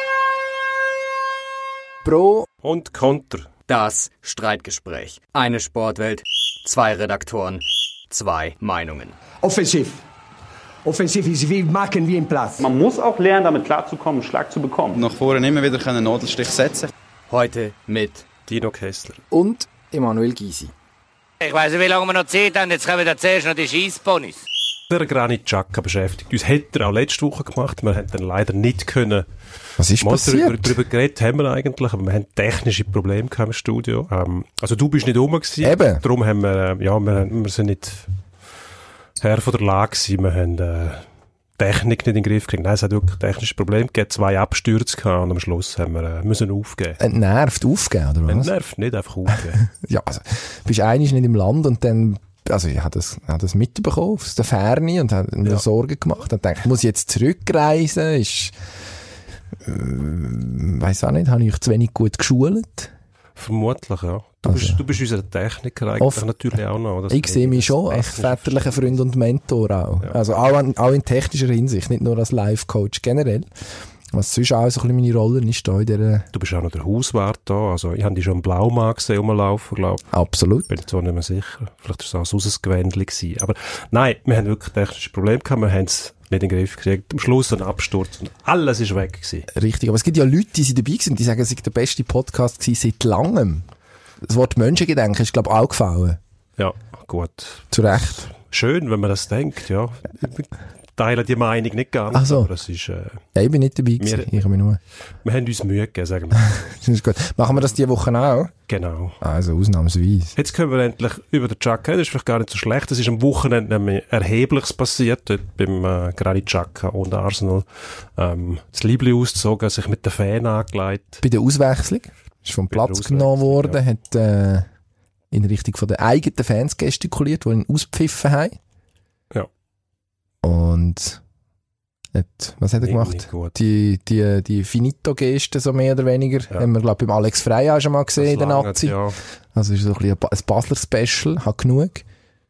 Pro und Contra. Das Streitgespräch. Eine Sportwelt, zwei Redaktoren, zwei Meinungen. Offensiv. Offensiv ist wie machen wie im Platz. Man muss auch lernen, damit klarzukommen, einen Schlag zu bekommen. Nach vorne immer wieder einen Nadelstich setzen. Heute mit Dino Kessler und Emanuel Gysi. Ich weiß nicht, wie lange wir noch Zeit haben. Jetzt kommen wir zuerst noch die Scheissponys. Der Granit Xhaka beschäftigt uns. Hätte er auch letzte Woche gemacht. Wir haben dann leider nicht können. Was ist Mal passiert? Darüber, darüber geredet haben wir eigentlich, aber wir haben technische Probleme im Studio. Ähm, also du bist nicht rum gewesen. Eben. Darum haben wir, äh, ja, wir, wir sind nicht Herr von der Lage gewesen. Wir haben äh, Technik nicht in den Griff gekriegt. Nein, es hat wirklich technische Probleme gegeben. Zwei Abstürze gehabt und am Schluss haben wir äh, müssen aufgeben. Entnervt aufgeben, oder was? Entnervt, nicht einfach aufgeben. ja, also, bist einig nicht im Land und dann, also ich habe das, hab das mitbekommen aus der Ferne und habe mir Ja. Sorgen gemacht und dachte, muss ich jetzt zurückreisen? Ist, äh, weiss auch nicht, habe ich zu wenig gut geschult? Vermutlich, ja. Du, Also. bist, du bist unser Techniker eigentlich Oft- natürlich auch noch. Ich sehe mich schon als väterlicher Freund und Mentor auch. Ja. Also auch, an, auch in technischer Hinsicht, nicht nur als Life-Coach generell. Was sonst auch so ein meine Rolle ist da in dieser, Du bist auch noch der Hauswart da. Also, ich habe dich schon im Blaumann gesehen rumlaufen, glaube ich. absolut. Bin jetzt auch nicht mehr sicher. Vielleicht war es auch ein Gewändchen gewesen. Aber nein, wir haben wirklich technische Probleme gehabt. Wir haben es nicht in den Griff gekriegt. Am Schluss ein Absturz und alles ist weg gewesen. Richtig. Aber es gibt ja Leute, die sind dabei sind, die sagen, es sei der beste Podcast gewesen seit langem. Das Wort Menschengedenken ist, glaube ich, auch gefallen. Ja, gut. Zu Recht. Schön, wenn man das denkt, ja. Ich teile die Meinung nicht ganz, Ach so. aber es ist, äh, Ja, ich bin nicht dabei gewesen. Wir- Ich habe mich nur. wir haben uns Mühe gegeben, sagen wir. Das ist gut. Machen wir das diese Woche auch? genau. Also, ausnahmsweise. Jetzt können wir endlich über den Chaka. Das ist vielleicht gar nicht so schlecht. Es ist am Wochenende nämlich Erhebliches passiert, dort beim äh, Granit Xhaka und Arsenal. Ähm, das Liebling ausgezogen, sich mit den Fan angelegt. Bei der Auswechslung. Ist vom Bei Platz genommen worden, hat, äh, in Richtung von den eigenen Fans gestikuliert, die ihn auspfiffen haben. Und, hat, was hat er gemacht? Die, die, die Finito-Geste, so mehr oder weniger, Ja. haben wir, glaube ich, beim Alex Frey auch schon mal gesehen in der Das Nazi. Ja. Also ist so ein, bisschen ein Basler-Special, hat genug.